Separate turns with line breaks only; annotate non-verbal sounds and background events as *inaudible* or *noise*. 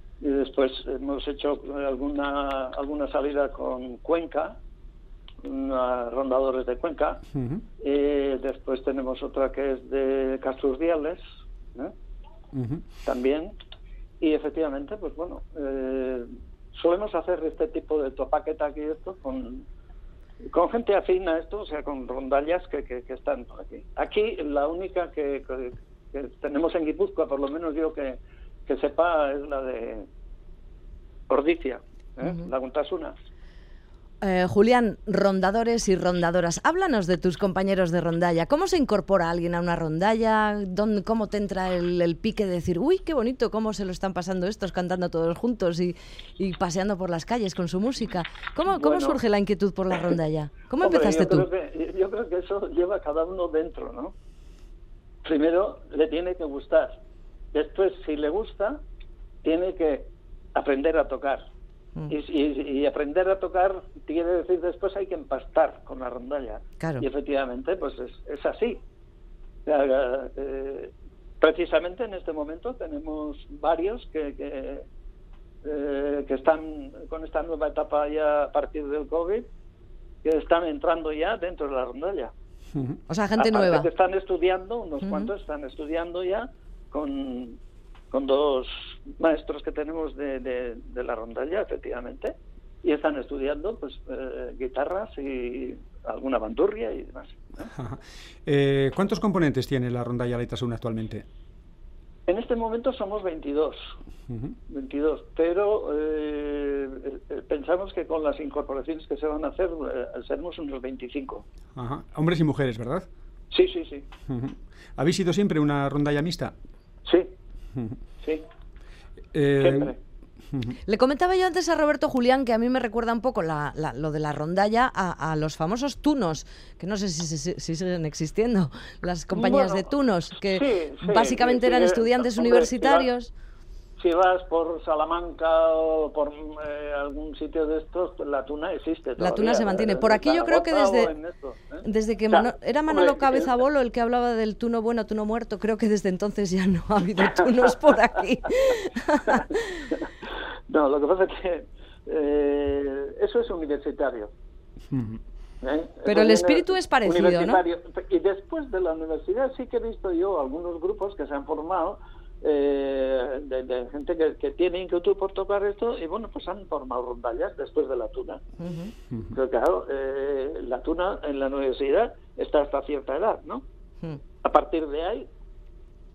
y después hemos hecho alguna alguna salida con Cuenca una- rondadores de Cuenca. Eh, después tenemos otra que es de Castrurdiales ¿eh? También y efectivamente, pues bueno, eh, solemos hacer este tipo de topaqueta aquí esto con, con gente afín a esto, o sea, con rondallas que, que, que están por aquí. Aquí la única que, tenemos en Guipúzcoa, por lo menos yo que, que sepa, es la de Ordicia, ¿eh? la Guntasuna.
Eh, Julián, rondadores y rondadoras, háblanos de tus compañeros de rondalla. ¿Cómo se incorpora alguien a una rondalla? ¿Dónde, ¿Cómo te entra el, el pique de decir, uy, qué bonito, cómo se lo están pasando estos cantando todos juntos y, y paseando por las calles con su música? ¿Cómo, surge la inquietud por la rondalla? ¿Cómo
Hombre,
empezaste
yo
tú?
Creo que, yo creo que eso lleva cada uno dentro, ¿no? Primero le tiene que gustar. Después, si le gusta, tiene que aprender a tocar.
Mm.
Y, y- y aprender a tocar quiere decir después hay que empastar con la rondalla.
Claro.
Y efectivamente, pues es, es así. Eh, precisamente en este momento tenemos varios que, que, eh, que están con esta nueva etapa ya a partir del COVID, que están entrando ya dentro de la rondalla.
O sea, gente
Aparte
nueva.
que están estudiando, unos cuantos están estudiando ya con, con dos maestros que tenemos de, de, de la rondalla, efectivamente, y están estudiando pues eh, guitarras y alguna bandurria y demás. *laughs*
Eh, ¿Cuántos componentes tiene la rondalla Laitasuna actualmente?
En este momento somos 22,
Ujú.
22, pero eh, eh, pensamos que con las incorporaciones que se van a hacer eh, seremos unos 25.
Ajá. Hombres y mujeres, ¿verdad?
Sí, sí, sí,
Ujú. ¿Habéis sido siempre una rondalla mixta?
sí. *laughs* sí,
Eh,
siempre. *laughs*
Le comentaba yo antes a Roberto Julián que a mí me recuerda un poco la- la- lo de la rondalla a, a los famosos tunos, que no sé si, si- si siguen existiendo, las compañías
Bueno,
de tunos, que
sí, sí,
básicamente
sí,
eran
sí,
estudiantes
hombre,
universitarios.
Si vas por Salamanca o por eh, algún sitio de estos, pues la tuna existe.
La tuna se mantiene.
eh,
Por aquí yo creo que desde-
esto, ¿eh?
Desde que
O sea,
Mano- era Manolo Cabezabolo el que hablaba del tuno bueno, tuno muerto, creo que desde entonces ya no ha habido tunos por aquí. *laughs*
No, lo que pasa es que eh, eso es universitario. ¿eh?
Pero el espíritu es parecido, ¿no?
Y después de la universidad sí que he visto yo algunos grupos que se han formado eh, de, de gente que, que tiene inquietud por tocar esto y bueno, pues han formado rondallas después de la tuna. Pero claro, eh, la tuna en la universidad está hasta cierta edad, ¿no?
Hmm.
A partir de ahí,